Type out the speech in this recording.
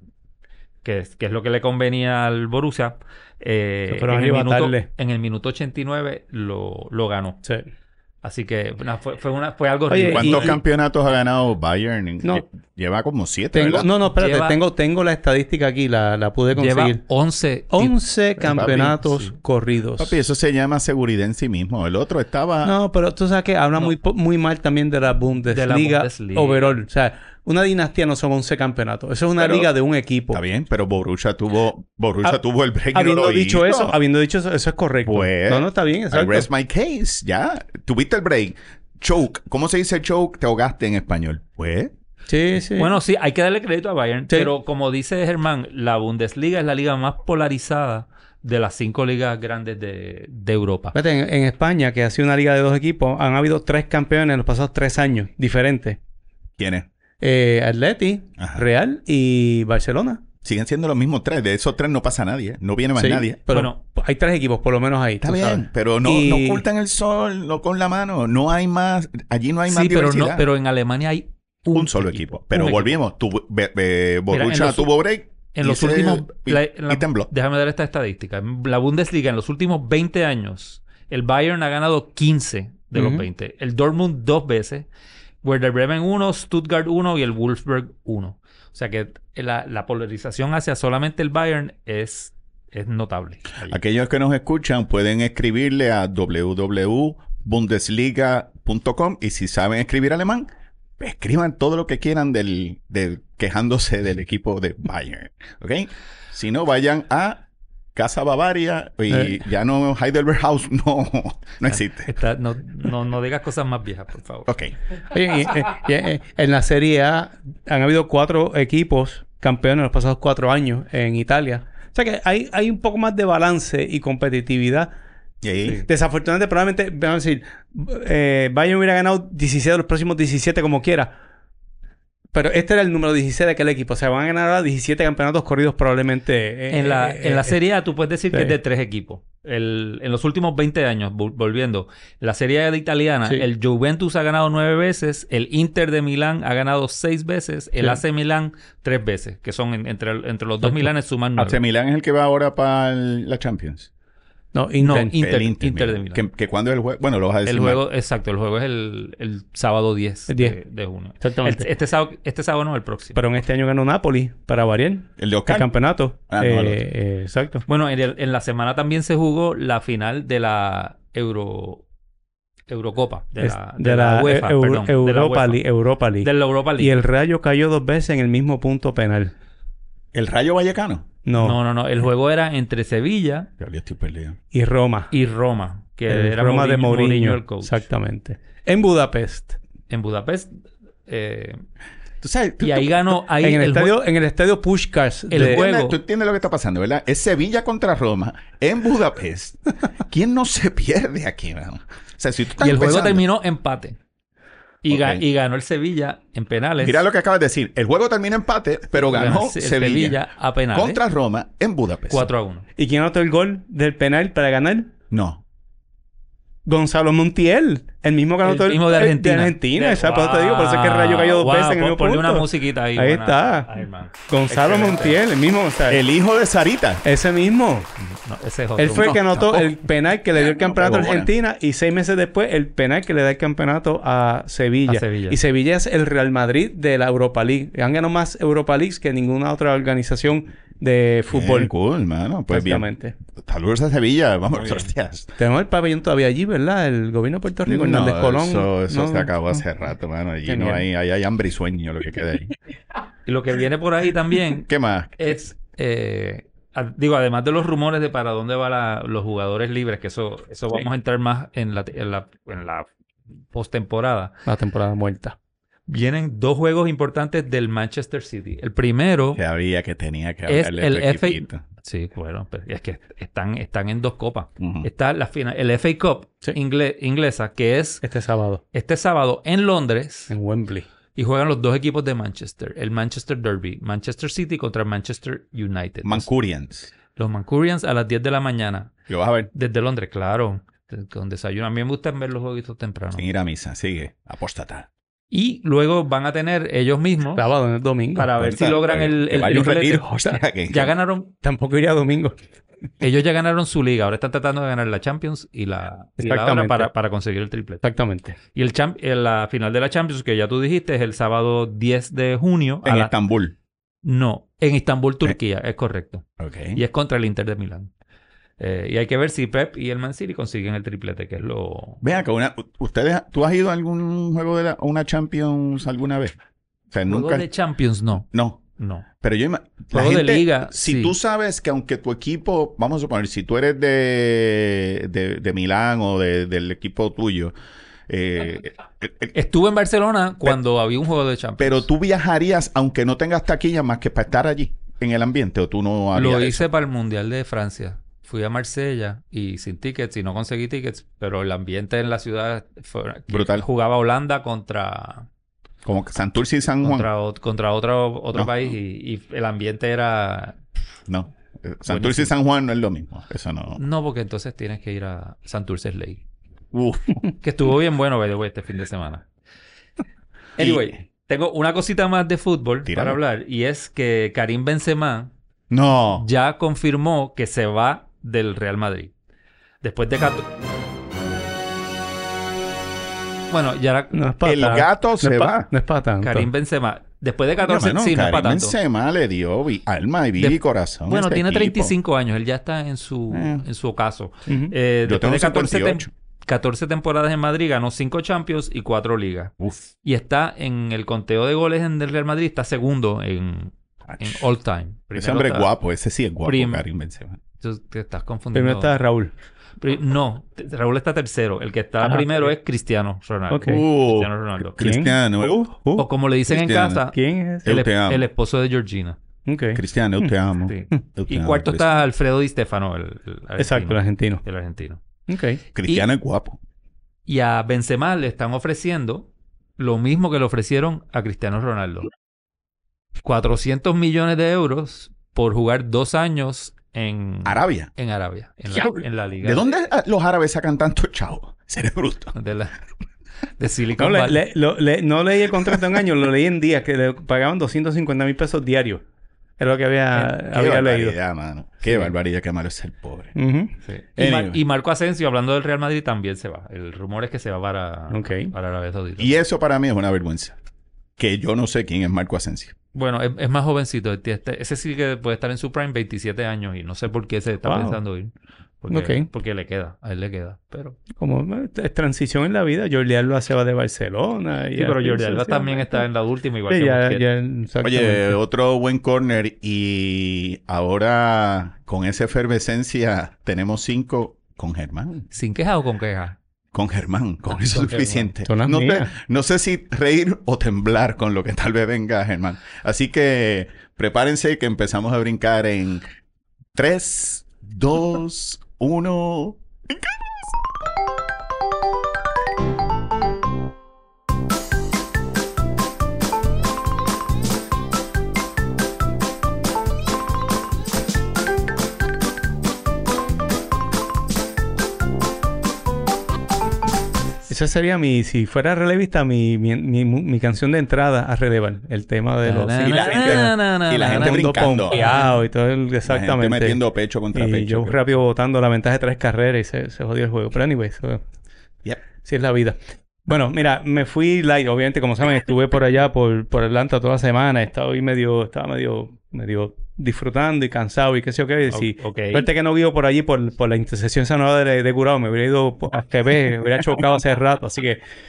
que es, que es lo que le convenía al Borussia, eh, Se fueron en, el arriba minuto, tarde. en el minuto 89 lo, lo ganó. Sí. Así que na, fue, fue una, fue algo Oye, horrible. ¿Cuántos Eh, y- campeonatos ha ganado Bayern? No. Lle- Lleva como siete, Tengo, ¿verdad? no, no, espérate, Lleva- tengo, tengo la estadística aquí, la, la pude Lleva conseguir. 11 tit- 11 campeonatos sí. corridos. Papi, eso se llama seguridad en sí mismo. El otro estaba... No, pero tú sabes que habla No. muy, po- muy mal también de la Bundesliga, Bundesliga. overall. O sea, una dinastía no son 11 campeonatos. Eso es una Pero- liga de un equipo. Está bien, pero Borussia tuvo, Borussia Ha- tuvo el break y no Habiendo lo dicho hizo. eso, habiendo dicho eso, eso es correcto. Pues, no, no, está bien, I exacto. rest my case. Ya. Tuviste el break. Choke. ¿Cómo se dice choke? Te ahogaste en español. Pues... Sí, sí. Bueno, sí, hay que darle crédito a Bayern, Sí. pero como dice Germán, la Bundesliga es la liga más polarizada de las cinco ligas grandes de, de Europa. Fíjate, en, en España, que ha sido una liga de dos equipos, han habido tres campeones en los pasados tres años, diferentes. ¿Quién es? Eh, Atleti, Ajá. Real y Barcelona. Siguen siendo los mismos tres. De esos tres no pasa nadie. No viene más Sí, nadie. Pero Bueno. hay tres equipos, por lo menos ahí. Está tú bien, sabes. pero no, Y- no ocultan el sol, no con la mano. No hay más... Allí no hay más sí, pero, no, diversidad. pero en Alemania hay un, solo equipo. Pero un equipo. volvimos. Tu, be- be- Borussia Mira, en los- tuvo break. En y los se- últimos... Y, la- en la- y tembló. Déjame dar esta estadística. La Bundesliga en los últimos 20 años, el Bayern ha ganado 15 de los Ujú. 20. El Dortmund dos veces. Werder Bremen 1, Stuttgart 1 y el Wolfsburg 1. O sea que la, la polarización hacia solamente el Bayern es, es notable. Ahí. Aquellos que nos escuchan pueden escribirle a www.bundesliga.com y si saben escribir alemán, pues escriban todo lo que quieran del, del- quejándose del equipo de Bayern. ¿Ok? Si no, vayan a Casa Bavaria y Eh. ya no Heidelberg House, no, no existe. Está- no, no, no digas cosas más viejas, por favor. Ok. Oye, y- y- y- y- en la Serie A han habido cuatro equipos campeones en los pasados cuatro años en Italia. O sea que hay, hay un poco más de balance y competitividad. Y ahí, Desafortunadamente, probablemente, vamos a decir, eh, Bayern hubiera ganado 17 de los próximos 17 como quiera. Pero este era el número 16 de aquel equipo. O sea, van a ganar ahora 17 campeonatos corridos probablemente. eh, En la, eh, en la eh, Serie A tú puedes decir que sí. es de tres equipos. El- en los últimos 20 años, vol- volviendo, la Serie A de italiana, Sí. el Juventus ha ganado nueve veces, el Inter de Milán ha ganado seis veces, el Sí. AC Milán tres veces, que son en- entre, entre los dos Exacto. Milanes suman nueve. AC Milán es el que va ahora para el- la Champions. No, no, Inter. Inter, el Inter, Inter de Milán. Milán. Que, que cuando es el juego, bueno, lo vas a decir. El mal. juego, exacto, el juego es el, el sábado 10, El 10. De, de junio. Exactamente. El- este, sábado, este sábado no, el próximo. eh, Pero en este año ganó Napoli para variar. El de El Oscar. campeonato. Ah, no, Eh, al otro. eh, exacto. Bueno, en, el- en la semana también se jugó la final de la Euro Eurocopa, de Es- la, de la UEFA, Eu- perdón, de la Europa UEFA. League. Europa League. De la Europa League. Y el Rayo cayó dos veces en el mismo punto penal. El Rayo Vallecano. No. No, no, no. El juego era entre Sevilla Ya, yo estoy perdido. Y Roma. y Roma, que El era Roma de Mourinho. el coach. Exactamente. En Budapest. En Budapest. eh, Tú sabes, tú- y ahí ganó. Ahí en, el el jue- estadio, en el estadio Pushkas. El de- juego- Entiendes- Tú entiendes lo que está pasando, ¿verdad? Es Sevilla contra Roma en Budapest. ¿Quién no se pierde aquí, mano? O sea, si tú estás y el juego empezando- terminó empate. Y, ga- Ok. y ganó el Sevilla en penales. Mira lo que acabas de decir. El juego termina empate, pero ganó el Sevilla, a penales. contra Roma en Budapest. 4 a 1. ¿Y quién anotó el gol del penal para ganar? No. Gonzalo Montiel. El mismo que El anotó el, mismo de el- Argentina. Argentina, De- exacto. Por eso te digo, por eso es que el Rayo cayó dos Wow, veces en el pon- mismo ponle punto. una musiquita ahí. Ahí buena. está. Ay, man. Gonzalo Excelente. Montiel, el mismo. O sea, El hijo de Sarita. ese mismo. No, ese es otro. Él fue el que No, anotó tampoco. el penal que le dio el No, campeonato a pero bueno. Argentina y seis meses después el penal que le da el campeonato a Sevilla. A Sevilla. Y Sevilla es el Real Madrid de la Europa League. Han ganado más Europa Leagues que ninguna otra organización de fútbol. Bien, cool, mano. Pues bien. Exactamente. Saludos a Sevilla. Vamos, hostias. Tenemos el pabellón todavía allí, ¿verdad? El gobierno de Puerto Rico, Hernández Colón. Eso, eso No, se acabó no. hace rato, mano. Allí Qué no mierda. hay, ahí hay hambre y sueño lo que queda ahí. Y lo que viene por ahí también ¿Qué más? es, eh, a- digo, además de los rumores de para dónde van los jugadores libres, que eso, eso vamos a entrar más en la, en la, en la postemporada, La temporada muerta. vienen dos juegos importantes del Manchester City. El primero, Que había que tenía que Es hablarle el a tu FA equipito. sí, bueno, pero es que están, están en dos copas. Ujú. Está la final, el FA Cup Sí. ingle- inglesa, que es Este sábado, este sábado en Londres. en Wembley. Y juegan los dos equipos de Manchester, el Manchester Derby, Manchester City contra Manchester United. Mancurians. Los Mancurians a las 10 de la mañana. Lo vas a ver. Desde Londres, claro. Te- Con desayuno. A mí me gusta ver los jueguitos temprano. Sin ir a misa, sigue, apóstata. Y luego van a tener ellos mismos Sábado, no es domingo. para ver si Ahorita, logran eh, el, que el vaya un triplete. retiro, o sea, que- Ya ganaron, Tampoco iría domingo. ellos ya ganaron su liga. Ahora están tratando de ganar la Champions y la, y la otra Exactamente. para, para conseguir el triplete. Exactamente. Y el champ- eh, la final de la Champions, que ya tú dijiste, es el sábado 10 de junio. a en la- Estambul. No, en Estambul, Turquía, es correcto. Ok. Y es contra el Inter de Milán. Eh, y hay que ver si Pep y el Man City consiguen el triplete, que es lo... Vean que una, u- ustedes, ¿tú has ido a algún juego de la, a una Champions alguna vez? O sea, Juego nunca. de Champions, no. No. No. Pero yo ima- la Juego de gente- liga, Si sí. tú sabes que aunque tu equipo, vamos a suponer, si tú eres de, de, de Milán o de- del equipo tuyo, eh, eh, eh, Estuve en Barcelona cuando había un juego de Champions. pero tú viajarías aunque no tengas taquilla más que para estar allí en el ambiente o tú no harías Lo eso? hice para el Mundial de Francia. Fui a Marsella y sin tickets y no conseguí tickets, pero el ambiente en la ciudad fue que Brutal. Jugaba Holanda contra como que Santurce y San Juan. contra, ot- contra otro otro No. país y, y el ambiente era No. Eh, Santurce y San Juan no es lo mismo. Eso no. no porque entonces tienes que ir a Santurce Ley, Uf. que estuvo bien bueno by the way, este fin de semana. Anyway, tengo una cosita más de fútbol Tíralo. para hablar y es que Karim Benzema No. ya confirmó que se va del Real Madrid. Después de... cato- Bueno, ya la- No es para El gato no se es pa- va. No es para tanto. Karim Benzema. Después de 14... Hermano, sí, no es Karim para tanto. Benzema le dio vi- alma y vida De- y corazón. a Bueno, este tiene equipo. 35 años. Él ya está en su, Eh. en su ocaso. Ujú. Eh, Yo después tengo de 14, tem- 58. 14 temporadas en Madrid, ganó 5 Champions y 4 Ligas. Uf. Y está en el conteo de goles en el Real Madrid. Está segundo en, en all time. Ese Primero hombre es está- guapo, ese sí es guapo, Prim- Karim Benzema. Tú te estás confundiendo. Primero está Raúl. Pri- No, te- Raúl está tercero. El que está Ajá. primero es Cristiano Ronaldo. Ok. Uh, Cristiano Ronaldo. ¿Quién? Cristiano, Uh, uh, O como le dicen en Cristiano. casa, ¿Quién es ese? el, Yo te esp- amo. el esposo de Georgina. Ok. Cristiano, yo te amo. Sí. Yo te Y amo, cuarto Cristiano. está Alfredo Di Stefano, el, el argentino. Exacto, el argentino. El argentino. Ok. Cristiano es guapo. Y a Benzema le están ofreciendo lo mismo que le ofrecieron a Cristiano Ronaldo. 400 millones de euros por jugar dos años en, Arabia. en Arabia, en la, Diablo. en la liga. ¿De dónde ah, los árabes sacan tanto chavo? Seré bruto. De, la, de Silicon No, le- Valley. le- lo- le- no leí el contrato en años, lo leí en días, que le pagaban 250 mil pesos diarios. Es lo que había, Qué había leído. barbaridad, mano. Qué barbaridad, qué malo es ser pobre. Ujú. Sí. Y, Mar- Anyway. y Marco Asensio, hablando del Real Madrid, también se va. El rumor es que se va para, Ah. Ok. para Arabia Saudita. Y eso para mí es una vergüenza. Que yo no sé quién es Marco Asensio. Bueno, es, es más jovencito. Este- este- ese sí que puede estar en su prime 27 años y no sé por qué se está Wow. pensando ir. Porque, Ok. porque le queda, a él le queda. Pero, Como eh, es transición en la vida. Jordi Alba se va de Barcelona. y sí, pero así Jordi Alba también sucesivamente. está en la última, igual Sí, que ya, Busquets. ya, Oye, eh, exactamente. otro buen corner y ahora con esa efervescencia tenemos cinco con Germán. ¿Sin queja o con queja? Con Germán, con eso Con es suficiente. Ah, Germán. Son las No, te- mías. no sé si reír o temblar con lo que tal vez venga Germán. Así que prepárense que empezamos a brincar en 3, 2, 1. Esa sería mi, si fuera relevista, mi, mi, mi, mi canción de entrada a relevar. El tema de los. y la gente- y la gente Todo brincando. pompeado y todo el- exactamente. La gente metiendo pecho contra y pecho. yo rápido votando la ventaja de tres carreras y se, se jodió el juego. Pero anyway, eso Yep. sí es la vida. Bueno, mira, me fui light. Obviamente, como saben, estuve por allá, por, por Atlanta toda la semana. Estaba ahí medio, estaba medio, medio disfrutando y cansado y qué sé yo qué. Y si- Ok. Suerte que no vivo por allí, por, por la intersección San Juan de, de Curado. Me hubiera ido a Quebec, me hubiera chocado hace rato. Así que,